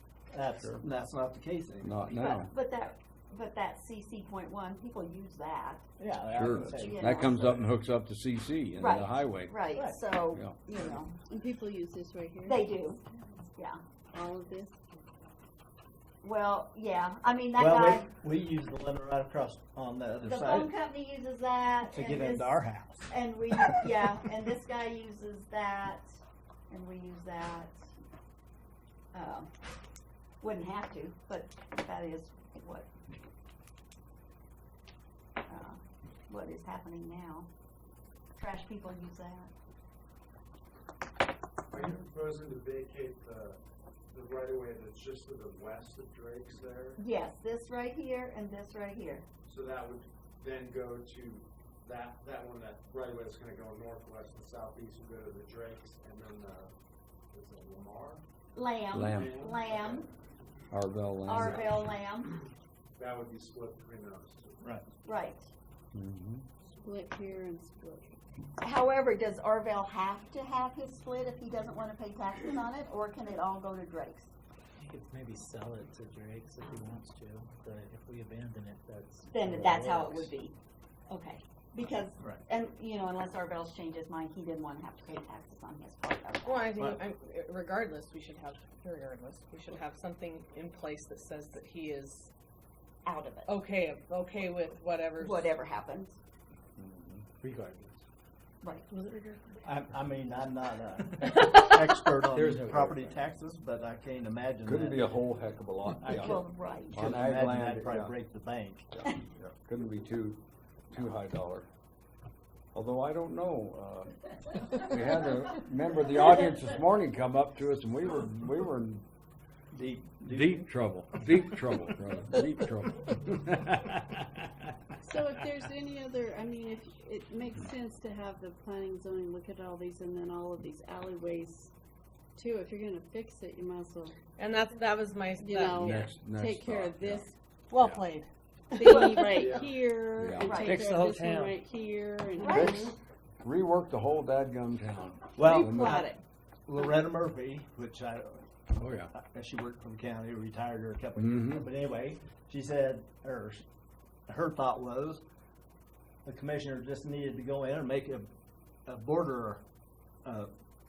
that's, Sure. that's not the case anymore. not but, now, but that, but that CC point one, people use that. Yeah. I sure. would say- Yeah. That comes up and hooks up to CC and the Right. highway. Right, Right. so, Yeah. you know, And people use this right here? they do. All of this? Well, yeah, I mean, that guy, Well, we, we use the limit right across on the other the phone side company uses that. to and get this- into our house. And we, yeah, and this guy uses that, and we use that. Um, Wouldn't have to, but that is what, uh, what is happening now. Trash people use that. Are you proposing to vacate the, the right of way that's just to the west of Drake's there? Yes, this right here and this right here. So that would then go to that, that one, that right of way that's gonna go northwest and southeast would go to the Drake's and then the, is it Lamar? Lamb. Lamb, Lamb, Arvell Lamb. Arville Lamb, That would be split between those two. right. Mhm. Split here and split. here. However, does Arville have to have his split if he doesn't wanna pay taxes on it, or can it all go to Drake's? He could maybe sell it to Drake's if he wants to, but if we abandon it, that's. then it that's how it works. would be. Okay, because, Right. and, you know, unless Arvell's changed his mind, he didn't wanna have to pay taxes on his part of that. Well, I think, Right. I'm, regardless, we should have, regardless, we should have something in place that says that he is out of it, okay, okay with whatever. whatever happens. Regardless. Right. I, I mean, I'm not an Well, expert There's no on property taxes, but I can't imagine that. Couldn't be a whole heck of a lot, I yeah. can't- Well, right, Could On ag imagine land, that'd yeah. probably break the bank. Couldn't be too, too high dollar. Although I don't know, uh, we had a member of the audience this morning come up to us and we were, we were in Deep, deep trouble, deep trouble, brother, deep trouble. So if there's any other, I mean, if, it makes sense to have the planning and zoning look at all these and then all of these alleyways too. If you're gonna fix it, you might as well And that's, that was my, You that- know, Next, next take care thought, of this well Yeah. played. thingy right here Yeah. and Right. take Fix the care whole of this one town. right here and. yeah. Fix- Rework the whole dadgum town. Well, uh, Got it. Loretta Murphy, which I, Oh, yeah. I- she worked for the county, retired her a couple of years Mhm. ago, but anyway, she said, or s- her thought was, the commissioner just needed to go in and make a, a border, uh,